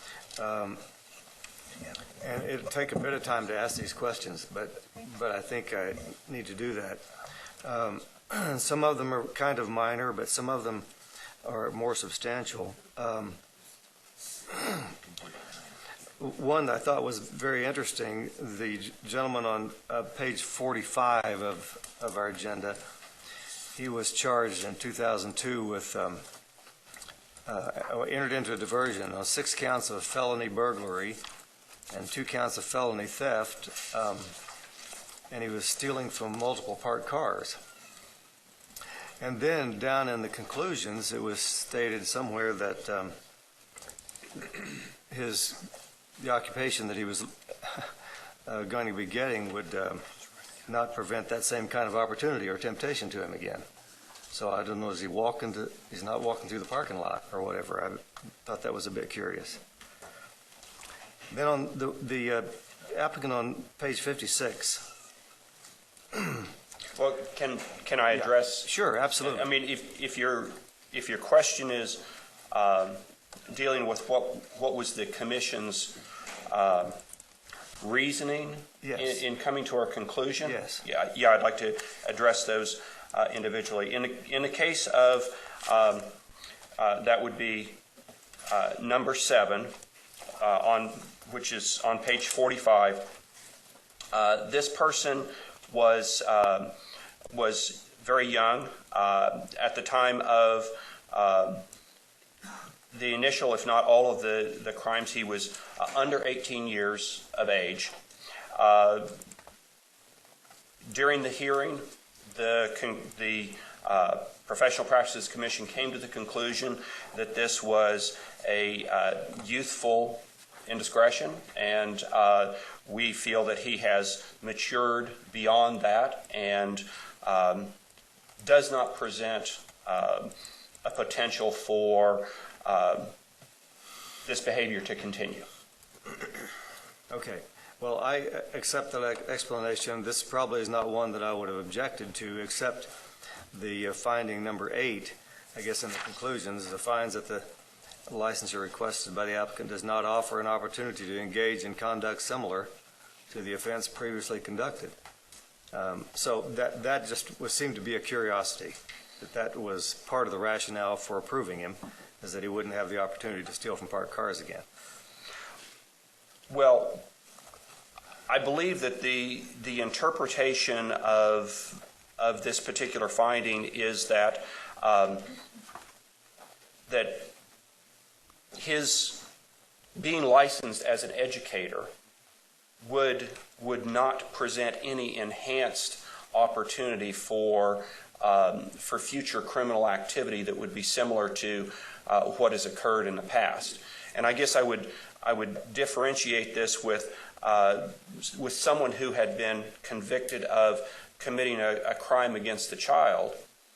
Um, And it'll take a bit of time to ask these questions, but, but I think I need to do that. Um, Some of them are kind of minor, but some of them are more substantial. Um, One I thought was very interesting, the gentleman on uh, page 45 of, of our agenda, he was charged in 2002 with um, uh, entered into a diversion on six counts of felony burglary and two counts of felony theft, um, and he was stealing from multiple parked cars. And then down in the conclusions, it was stated somewhere that um, his, the occupation that he was uh, going to be getting would um, not prevent that same kind of opportunity or temptation to him again. So I don't know, is he walking to, he's not walking through the parking lot or whatever. I thought that was a bit curious. Then on the, the uh, applicant on page 56. Well, can, can I address? Sure, absolutely. I mean, if, if your, if your question is um, dealing with what, what was the commission's um, reasoning in, Yes. in coming to our conclusion? Yes. Yeah, yeah, I'd like to address those uh, individually. In, the- in the case of, um, uh, that would be uh, number seven, uh, on, which is on page 45. Uh, This person was, um, was very young. Uh, At the time of um, the initial, if not all of the, the crimes, he was uh, under 18 years of age. Uh, During the hearing, the, con- the uh, Professional Practices Commission came to the conclusion that this was a uh, youthful indiscretion, and uh, we feel that he has matured beyond that and um, does not present um, a potential for um, this behavior to continue. Okay, well, I uh, accept that ex- explanation. This probably is not one that I would have objected to, except the uh, finding number eight, I guess in the conclusions, the finds that the licensure requested by the applicant does not offer an opportunity to engage in conduct similar to the offense previously conducted. Um, So that, that just was, seemed to be a curiosity, that that was part of the rationale for approving him, is that he wouldn't have the opportunity to steal from parked cars again. Well, I believe that the, the interpretation of, of this particular finding is that, um, that his being licensed as an educator would, would not present any enhanced opportunity for, um, for future criminal activity that would be similar to uh, what has occurred in the past. And I guess I would, I would differentiate this with, uh, with someone who had been convicted of committing a, a crime against the child,